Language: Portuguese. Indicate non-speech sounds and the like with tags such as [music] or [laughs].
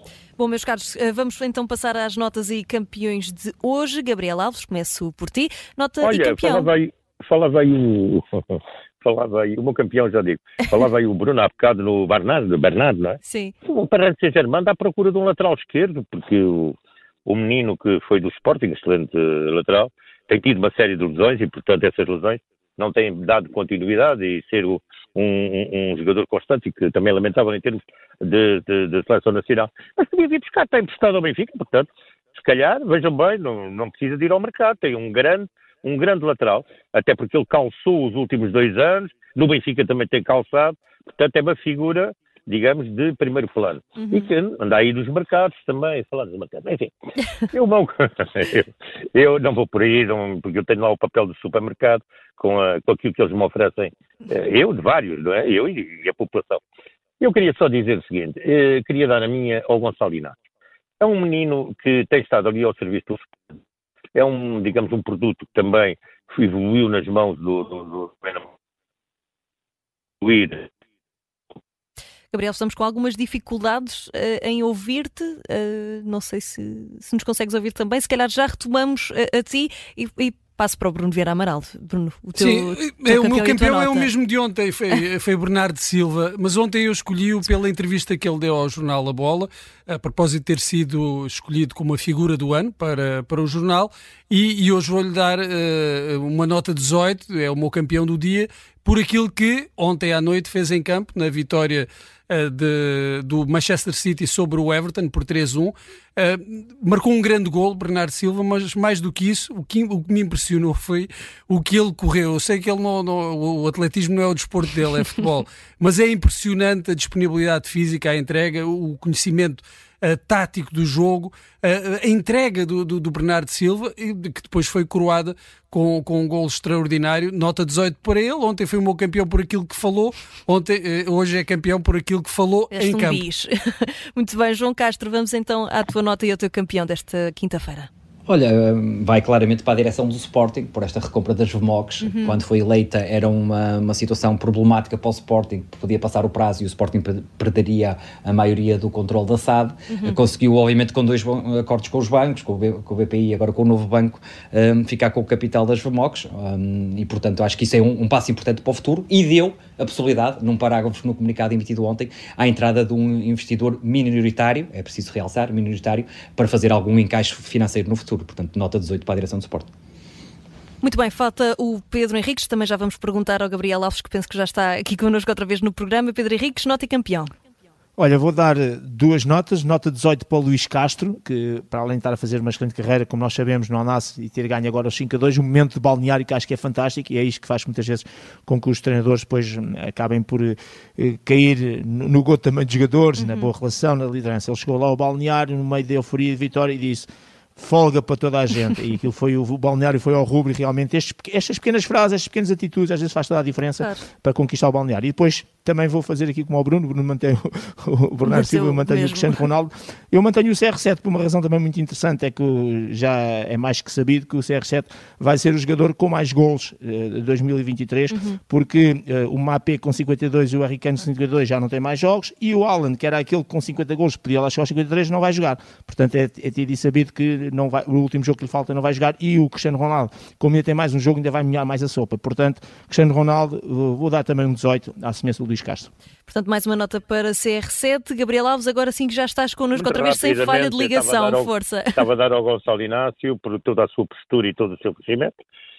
Bom, meus caros, eh, vamos então passar às notas e campeões de hoje. Gabriel Alves, começo por ti. Nota Olha, e campeão. Falava aí, falava aí o. [laughs] falava aí, o meu campeão já digo, falava aí o Bruno há bocado no Bernardo, Bernardo, não é? Sim. O Paris Saint-Germain à procura de um lateral esquerdo, porque o, o menino que foi do Sporting, excelente lateral, tem tido uma série de lesões e, portanto, essas lesões não têm dado continuidade e ser um, um, um, jogador constante e que também é lamentável em termos de, de, de seleção nacional. Mas podia vir buscar, está emprestado ao Benfica, portanto, se calhar, vejam bem, não, não precisa de ir ao mercado, tem um grande, um grande lateral, até porque ele calçou os últimos dois anos, no Benfica também tem calçado, portanto é uma figura digamos, de primeiro plano. Uhum. E que anda aí dos mercados também, falar dos mercados. Enfim, eu não, eu, eu, não vou por aí, não, porque eu tenho lá o papel do supermercado com, a, com aquilo que eles me oferecem, eh, eu, de vários, não é? Eu e, e a população. Eu queria só dizer o seguinte, eh, queria dar a minha ao Gonçalo Inácio. É um menino que tem estado ali ao serviço do é um, digamos, um produto que também evoluiu nas mãos do, do, do Gabriel, estamos com algumas dificuldades uh, em ouvir-te. Uh, não sei se, se nos consegues ouvir também. Se calhar já retomamos a, a ti e, e passo para o Bruno Vieira Amaral. Bruno, o teu, Sim, teu é, o meu campeão é o mesmo de ontem, foi, foi Bernardo Silva, mas ontem eu escolhi-o pela entrevista que ele deu ao jornal A Bola, a propósito de ter sido escolhido como a figura do ano para, para o jornal, e, e hoje vou-lhe dar uh, uma nota 18, é o meu campeão do dia, por aquilo que ontem à noite fez em campo, na vitória de, do Manchester City sobre o Everton por 3-1. Uh, eh, marcou um grande gol, Bernardo Silva, mas mais do que isso, o que, o que me impressionou foi o que ele correu. Eu sei que ele não, não, o atletismo não é o desporto dele, é futebol, [laughs] mas é impressionante a disponibilidade física, a entrega, o conhecimento uh, tático do jogo, a entrega do, do, do, Bernardo Silva, que depois foi coroada com, com um gol extraordinário, nota 18 para ele. Ontem foi o meu campeão por aquilo que falou, ontem, uh, hoje é campeão por aquilo que falou este em um campo. [laughs] Muito bem, João Castro, vamos então à tua nota e ao teu campeão desta quinta-feira. Olha, vai claramente para a direção do Sporting, por esta recompra das VMOCs. Uhum. Quando foi eleita, era uma, uma situação problemática para o Sporting, podia passar o prazo e o Sporting perderia a maioria do controle da SAD. Uhum. Conseguiu, obviamente, com dois acordos com os bancos, com o, B, com o BPI e agora com o novo banco, um, ficar com o capital das VMOCs. Um, e, portanto, acho que isso é um, um passo importante para o futuro e deu a possibilidade, num parágrafo no comunicado emitido ontem, à entrada de um investidor minoritário, é preciso realçar, minoritário, para fazer algum encaixe financeiro no futuro. Portanto, nota 18 para a direção do Sport. Muito bem, falta o Pedro Henriques, também já vamos perguntar ao Gabriel Alves, que penso que já está aqui connosco outra vez no programa. Pedro Henriques, nota e campeão. Olha, vou dar eh, duas notas. Nota 18 para o Luís Castro, que para além de estar a fazer uma excelente carreira, como nós sabemos, no Alnace e ter ganho agora os 5 a 2, um momento de balneário que acho que é fantástico e é isto que faz muitas vezes com que os treinadores depois hum, acabem por eh, cair no, gosto também de jogadores, uhum. na boa relação, na liderança. Ele chegou lá ao balneário no meio da euforia de vitória e disse folga para toda a gente. E aquilo foi o, o balneário foi ao rubro e realmente estes, estas pequenas frases, estas pequenas atitudes às vezes faz toda a diferença claro. para conquistar o balneário. E depois também vou fazer aqui como o Bruno, Bruno mantém o, o Bernardo Silva, mantém o Cristiano Ronaldo. Eu mantenho o CR7 por uma razão também muito interessante, é que já é mais que sabido que o CR7 vai ser o jogador com mais gols eh, de 2023, uhum. porque uh, o MAP com 52 e o Harry Kane com 52 já não tem mais jogos, e o Alan, que era aquele com 50 gols, podia lá chegar aos 53, não vai jogar. Portanto, é, é tido e sabido que não vai, o último jogo que lhe falta não vai jogar, e o Cristiano Ronaldo, como ainda tem mais um jogo, ainda vai melhorar mais a sopa. Portanto, Cristiano Ronaldo, vou dar também um 18, à semelhança do Luís Castro. Portanto, mais uma nota para CR7. Gabriel Alves, agora sim que já estás connosco outra vez sem falha de ligação. Estava Força. [laughs] Estava a dar ao Gonçalo Inácio por toda a sua postura e todo o seu crescimento.